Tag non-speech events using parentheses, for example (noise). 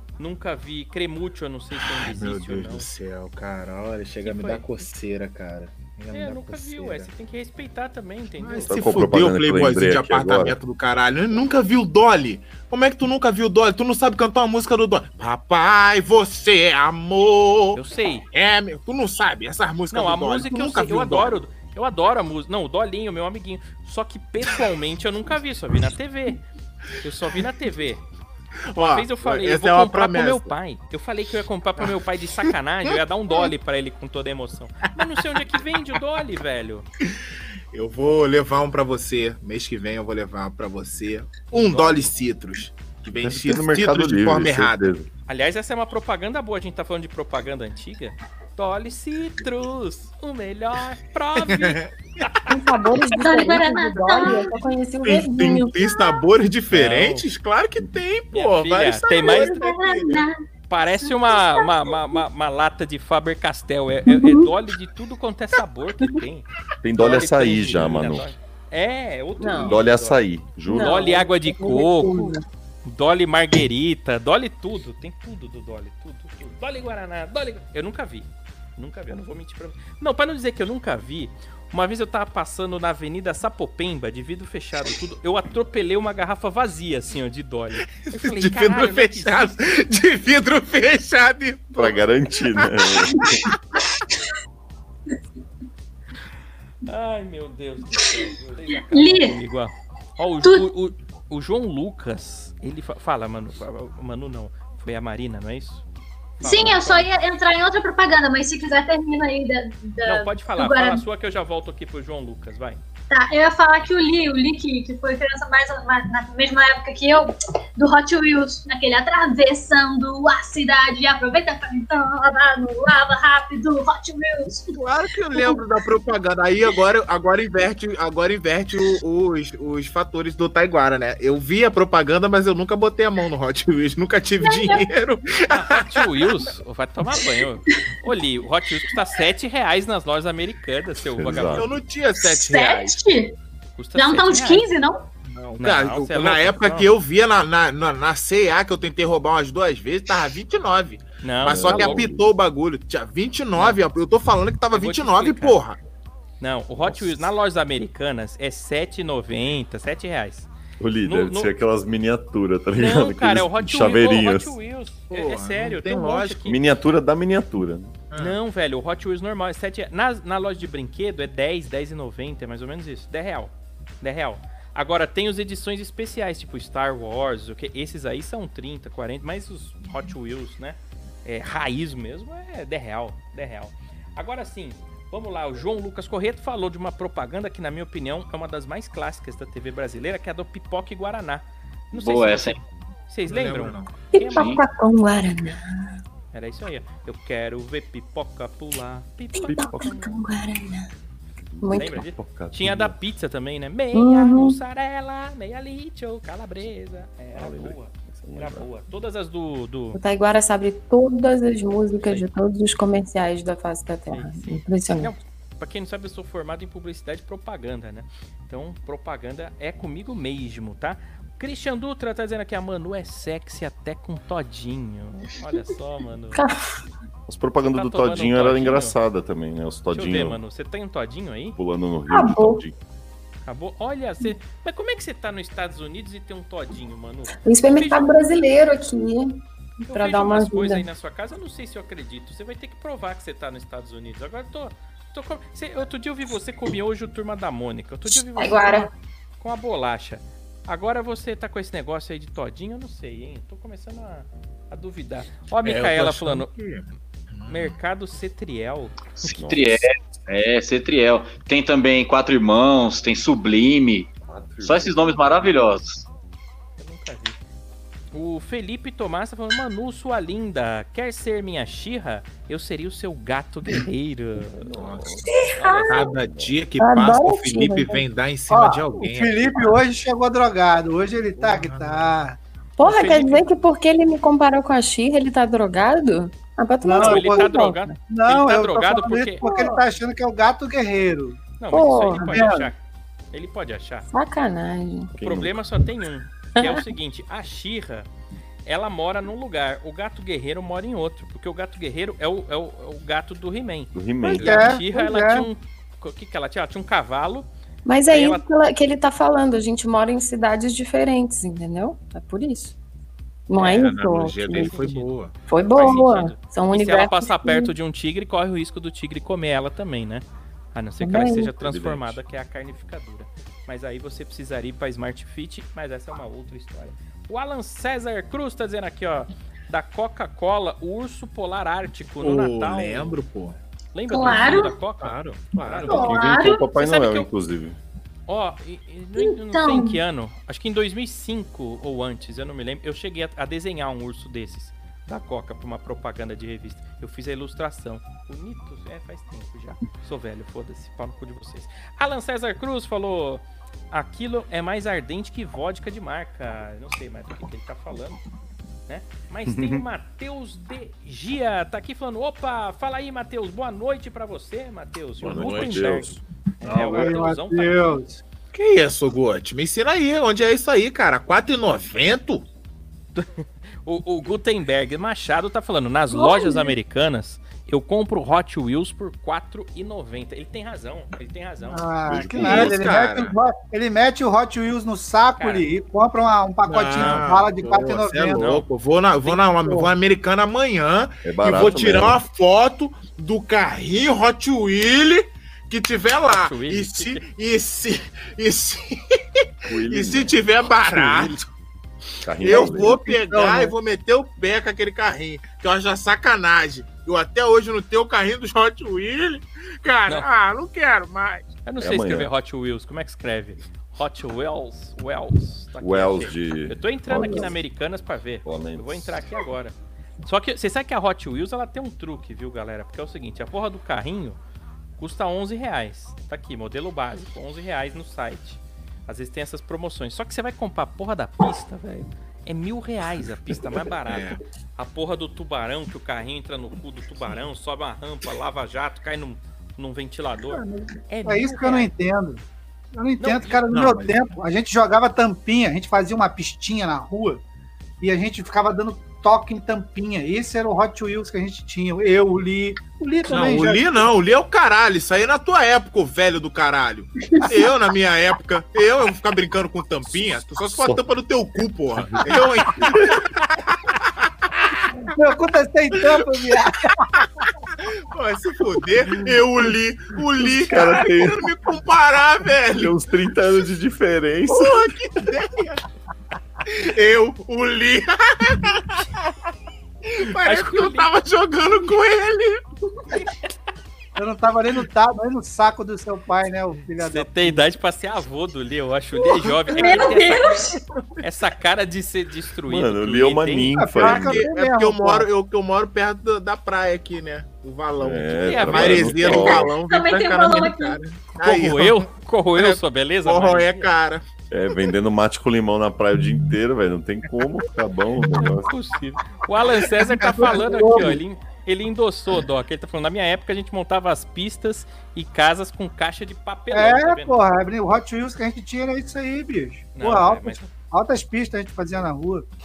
Nunca vi cremúcio, eu não sei se ainda Ai, meu existe ou Deus do não. céu, cara. Olha, chega a Que me foi? dar coceira, cara. Chega a me É, dar eu nunca vi, coceira. ué. Você tem que respeitar também, entendeu? Mas Sabe se qual fudeu, propaganda que eu playboyzinho de lembrei aqui apartamento agora? do caralho. Eu nunca vi o Dolly. Como é que tu nunca viu o Dolly? Tu não sabe cantar uma música do Dolly. Papai, você é amor. Eu sei. É, meu. Tu não sabe essas músicas Não, do a Dolly. música tu eu, nunca sei, viu eu o Dolly. adoro. Eu adoro a música. Não, o Dolinho, meu amiguinho. Só que pessoalmente eu nunca vi, só vi na TV. Eu só vi na TV. Uma Ó, vez eu falei, eu essa vou é uma comprar pro promessa. meu pai. Eu falei que eu ia comprar pro meu pai de sacanagem, eu ia dar um Dolly pra ele com toda a emoção. Mas não sei onde é que vende o Dolly, velho. Eu vou levar um pra você. Mês que vem eu vou levar pra você. Um Dolly Citrus. Que vem Deve ter citros no Mercado de Livre, forma errada. certeza. Aliás, essa é uma propaganda boa. A gente tá falando de propaganda antiga. Tole Citrus, o melhor. Prove. Tem (laughs) sabores diferentes Guaraná. do Dolly, eu só conheci o Tem, tem, verdinho. tem sabores diferentes? Claro que tem, Minha pô. filha, vários tem sabores, mais- né, filha? Parece uma, uma, uma, uma- uma lata de Faber Castell. É, é, é Dolly de tudo quanto é sabor que tem. Tem Dolly Dolly é açaí tangerina, já, Manu. Dolly- É, é outro. Não. nível, Dolly açaí, juro. Não. Dolly água de coco. Coisa. Dolly Marguerita, Dolly tudo, tem tudo do Dolly, tudo, tudo. Dolly Guaraná, Dolly. Eu nunca vi. Nunca vi, eu não vou mentir pra você. Não, pra não dizer que eu nunca vi, uma vez eu tava passando na Avenida Sapopemba, de vidro fechado, tudo, eu atropelei uma garrafa vazia, assim, ó, de Dolly. Eu falei, De "Caralho, vidro não é possível." fechado. De vidro fechado. e- Pra (laughs) garantir, né? Ai, meu Deus do céu. vocês acabam Li. comigo, ó. Ó, o, Tu- o- o- o João Lucas, ele fa- fala, mano, Manu não, foi a Marina, não é isso? Fala. Sim, eu só ia entrar em outra propaganda, mas se quiser termina aí da. da- Não, pode falar, do Guaraná. fala a sua que eu já volto aqui pro João Lucas, vai. Tá, eu ia falar que o Lee, o Lee que, que foi criança mais mais- na mesma época que eu, do Hot Wheels, naquele atravessando a cidade, aproveita pra então, lá no lava rápido, Hot Wheels. Claro que eu lembro da propaganda. Aí agora, agora inverte, agora inverte o- os, os fatores do Taiguara, né? Eu vi a propaganda, mas eu nunca botei a mão no Hot Wheels, (laughs) nunca tive dinheiro. Ah, Hot Wheels, (laughs) vai tomar banho. Olhe, o Hot Wheels custa R$ 7 reais nas lojas americanas, seu Exato. Eu vagabundo. não tinha sete reais. Sete? Custa Não tá R$ uns É. 7 reais. 15, não? Não, Cara, não, você é na louco, época não. que eu via na, na, na, na CA, que eu tentei roubar umas duas vezes, tava 29. Não, mas só tá que louco. apitou o bagulho. Tinha 29, eu tô falando que tava Eu vou te 29, explicar. porra. Não, o Hot Wheels nas lojas americanas é R$ 7,90, R$ 7 reais. O Lee, No- deve no- ser aquelas miniaturas, tá ligado? Não, cara, é o Aqueles Hot Wheels. chaveirinhos. ô, Hot Wheels. É- é, Porra, sério, não tem tem um monte lógica. aqui. Miniatura da miniatura. Ah. Não, velho, o Hot Wheels normal é 7 na, na loja de brinquedo é 10, 10,90, é mais ou menos isso. 10 real. 10 real. Agora tem as edições especiais, tipo Star Wars, o que esses aí são 30, 40, mas os Hot Wheels, né? É, raiz mesmo é 10 real, 10 real. Agora sim, vamos lá, o João Lucas Correto falou de uma propaganda que na minha opinião é uma das mais clássicas da TV brasileira, que é a do Pipoca e Guaraná. Não sei Boa se essa, hein? vocês Não lembram? lembro, não. Quem é mais- Sim. Pipoca com Guaraná. Era isso aí. ó. Eu quero ver pipoca pular. Pipoca, Pipoca pular. com Guaraná. Muito Lembra disso? Pipoca, Tinha a da tudo. pizza também, né? Meia Uhum. mussarela, meia licho, calabresa. É, Era Ah, lembrei. boa. Essa eu não Era lembrava. boa. Todas as do. do... O Taiguara sabe todas as músicas de todos os comerciais da face da Terra. Sim, sim. Impressionante. Não, pra quem não sabe, eu sou formado em publicidade e propaganda, né? Então, propaganda é comigo mesmo, tá? Christian Dutra tá dizendo aqui, a Manu é sexy até com todinho. Olha só, (laughs) Manu. As propagandas Tá do tomando um Todinho eram todinho. engraçadas também, né? Os Deixa eu ver, Todinho Manu. Você tem um todinho aí? pulando no Tá rio de Acabou. Todinho. Acabou. Olha, você. Mas como é que você tá nos Estados Unidos e tem um todinho, Manu? Tem supermercado Veja- brasileiro aqui, Eu pra vejo dar uma umas coisas ajuda. aí na sua casa, eu não sei se eu acredito. Você vai ter que provar que você tá nos Estados Unidos. Agora eu tô. tô com... você- outro dia eu vi você comer hoje o turma da Mônica. Outro dia eu vi você Taiguara. com- com a bolacha. Agora você tá com esse negócio aí de todinho, eu não sei, hein? Eu tô começando a, a duvidar. Ó, a É, eu tô Micaela achando falando, que- mercado Cetriel. Cetriel. É, Cetriel. Tem também Quatro Irmãos, tem Sublime. Só esses nomes maravilhosos. Eu nunca vi. O Felipe Tomás tá falando, Manu, sua linda, quer ser minha xirra? Eu seria o seu gato guerreiro. Nossa. Olha só. Cada dia que Eu adoro passa, o esse Felipe filme. vem dar em cima Ó, de O alguém. Felipe hoje chegou drogado. Hoje ele tá que né? tá. Porra, O quer Felipe- dizer que porque ele me comparou com a Xirra, ele tá drogado? Ah, vai tomar Não, no seu ele cu, tá então. drogado. Não, Ele tá eu drogado tô falando isso porque- porque ele tá achando que é o gato guerreiro. Não, mas isso aí ele Porra, pode velho. achar. Ele pode achar. Sacanagem. O problema só tem um, que é (laughs) o seguinte, a Xirra, ela mora num lugar, o gato guerreiro mora em outro, porque o gato guerreiro é o, é o, é o gato do He-Man. Do He-Man. E a É, Xirra, pois ela é. tinha um... O que que ela tinha? Ela tinha um cavalo. Mas é Aí isso ela- que ela- que ele tá falando. A gente mora em cidades diferentes, entendeu? É por isso. Não É, é, a isso? analogia dele foi boa. Foi Faz boa. sentido. e São se ela universos. passar que- perto de um tigre, corre o risco do tigre comer ela também, né? A não ser que ela Também. seja transformada, que é a carnificadura. Mas aí você precisaria ir pra Smart Fit, mas essa é uma outra história. O Alan César Cruz tá dizendo aqui, ó. Da Coca-Cola, o urso polar ártico no Pô, Natal. lembro, pô. Lembra Claro. do filme da Coca? Claro, claro. Bom, Quem inventou o Papai Você sabe Noel, que eu- inclusive. Ó, e- e não- não Então. sei em que ano, acho que em 2005 ou antes, eu não me lembro, eu cheguei a, a desenhar um urso desses da Coca pra uma propaganda de revista. Eu fiz a ilustração. Bonito, é, faz tempo já. Sou velho, foda-se, pau no cu de vocês. Alan César Cruz falou: aquilo é mais ardente que vodka de marca. Não sei mais do que, que ele tá falando. Né? Mas tem o Matheus de Gia, tá aqui falando: opa, fala aí, Matheus, boa noite pra você, Matheus. Boa Guten noite, Tag. Matheus. É, o Aí, Matheusão tá Matheus. Que isso, Gotti? Me ensina aí, onde é isso aí, cara? 4,90? O, o Gutenberg Machado tá falando, nas lojas americanas, eu compro Hot Wheels por R$4,90. Ele tem razão, ele tem razão. Ah, Beijo que com nada, Deus, ele cara. mete, o Hot- ele mete o Hot Wheels no saco Cara. ali e compra uma- um pacotinho Não, de bala de pô, cê Ah, É 4,90. louco. Eu Vou na, vou na, vou na Americana amanhã É barato e vou tirar mesmo. uma foto do carrinho Hot Wheels que tiver lá. Hot E Wheels? se, e se, e se, Willy, e se tiver barato, carrinho é eu brasileiro. vou pegar Então, né? e vou meter o pé com aquele carrinho, que eu acho sacanagem. Eu até hoje não tenho o carrinho dos Hot Wheels. Cara, Não. ah, não quero mais. Eu não É sei escrever amanhã. Hot Wheels, como é que escreve? Hot Wheels, Wells. Tá aqui, Wells achei. de. Eu tô entrando Hot aqui na Wheels. Americanas pra ver. Homens. Eu vou entrar aqui agora. Só que você sabe que a Hot Wheels ela tem um truque, viu, galera? Porque é o seguinte, a porra do carrinho custa 11 reais. Tá aqui, modelo básico, 11 reais no site. Às vezes tem essas promoções. Só que você vai comprar a porra da pista, velho. É mil reais a pista mais barata. A porra do tubarão, que o carrinho entra no cu do tubarão, sobe uma rampa, lava jato, cai num, num ventilador. É, É isso que eu não entendo. entendo. Eu não entendo, cara. No não, meu mas- tempo, a gente jogava tampinha, a gente fazia uma pistinha na rua e a gente ficava dando toque em tampinha. Esse era o Hot Wheels que a gente tinha. Eu, o Lee. O Lee também Não, o já. Li não, o Li é o caralho. Isso aí é na tua época, o velho do caralho. Eu, na minha época, eu, eu vou ficar brincando com tampinha. Só se for a tampa do teu cu, porra. Eu, hein? Meu cu tá sem tampa, viado. Vai se foder. Eu, o Li, o Li, Os cara cara, tem- querendo me comparar, velho. Tem uns 30 anos de diferença. Porra, que ideia. Eu, o Li. Parece que Acho que o eu Li- tava jogando com ele. Eu não tava nem no, tabo, nem no saco do seu pai, né, o filho da Você tem idade pra ser avô do Lee, eu acho. O Lee é jovem. É que Meu ele tem essa, Deus! essa cara de ser destruído. Mano, o que Lee é uma tem. Ah, ninfa. pior que eu ainda. É mesmo, porque eu pô. moro, eu, que eu moro perto da, da praia aqui, né? Do valão. É, É, a trabalha no Maresia do sol. galão. vem Também pra tem cá na balão minha aqui. cara. Aí, ó. Corroeu? Corroeu sua beleza? Porra, Maria? é, cara. É, vendendo mate com limão na praia o dia inteiro, velho. Não tem como ficar bom o Não negócio. é possível. O Alan César tá falando aqui, ó. Ele, ele endossou, Doc. Ele tá falando, na minha época a gente montava as pistas e casas com caixa de papelão. tá É, vendo? porra, o Hot Wheels que a gente tinha era isso aí, bicho. Não, Porra, é, altas, mas- altas pistas a gente fazia na rua.